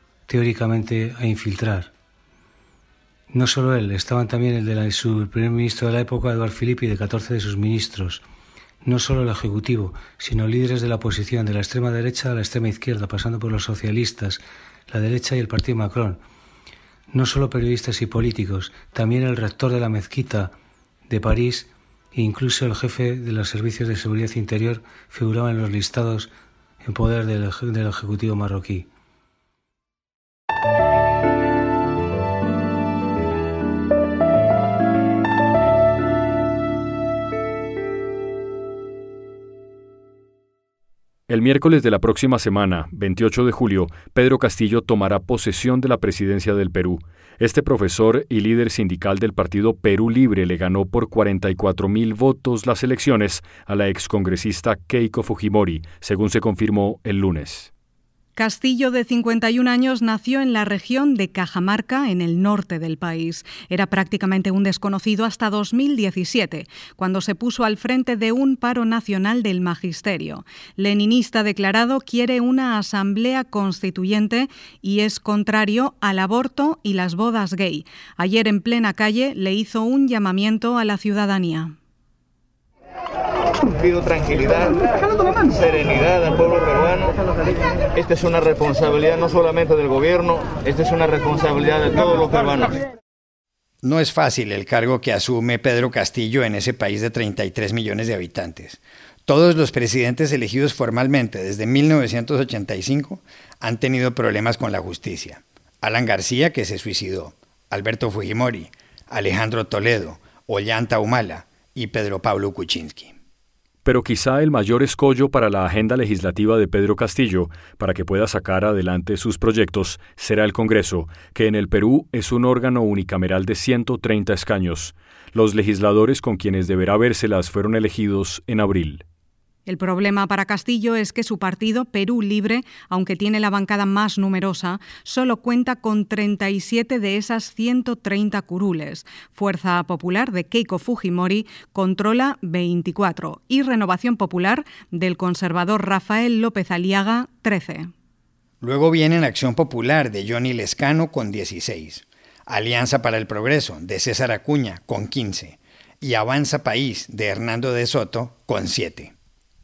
teóricamente a infiltrar. No solo él, estaban también el de su primer ministro de la época, Eduard Philippe, y de 14 de sus ministros. No solo el Ejecutivo, sino líderes de la oposición, de la extrema derecha a la extrema izquierda, pasando por los socialistas, la derecha y el Partido Macron. No solo periodistas y políticos, también el rector de la mezquita de París Incluso el jefe de los servicios de seguridad interior figuraba en los listados en poder del Ejecutivo marroquí. El miércoles de la próxima semana, 28 de julio, Pedro Castillo tomará posesión de la presidencia del Perú. Este profesor y líder sindical del partido Perú Libre le ganó por 44 mil votos las elecciones a la excongresista Keiko Fujimori, según se confirmó el lunes. Castillo, de 51 años, nació en la región de Cajamarca, en el norte del país. Era prácticamente un desconocido hasta 2017, cuando se puso al frente de un paro nacional del magisterio. Leninista declarado, quiere una asamblea constituyente y es contrario al aborto y las bodas gay. Ayer en plena calle le hizo un llamamiento a la ciudadanía. Pido tranquilidad, serenidad al pueblo peruano. Esta es una responsabilidad no solamente del gobierno, esta es una responsabilidad de todos los peruanos. No es fácil el cargo que asume Pedro Castillo en ese país de 33 millones de habitantes. Todos los presidentes elegidos formalmente desde 1985 han tenido problemas con la justicia. Alan García, que se suicidó, Alberto Fujimori, Alejandro Toledo, Ollanta Humala y Pedro Pablo Kuczynski. Pero quizá el mayor escollo para la agenda legislativa de Pedro Castillo, para que pueda sacar adelante sus proyectos, será el Congreso, que en el Perú es un órgano unicameral de 130 escaños. Los legisladores con quienes deberá vérselas fueron elegidos en abril. El problema para Castillo es que su partido, Perú Libre, aunque tiene la bancada más numerosa, solo cuenta con 37 de esas 130 curules. Fuerza Popular de Keiko Fujimori controla 24 y Renovación Popular del conservador Rafael López Aliaga 13. Luego viene Acción Popular de Johnny Lescano con 16, Alianza para el Progreso de César Acuña con 15 y Avanza País de Hernando de Soto con 7.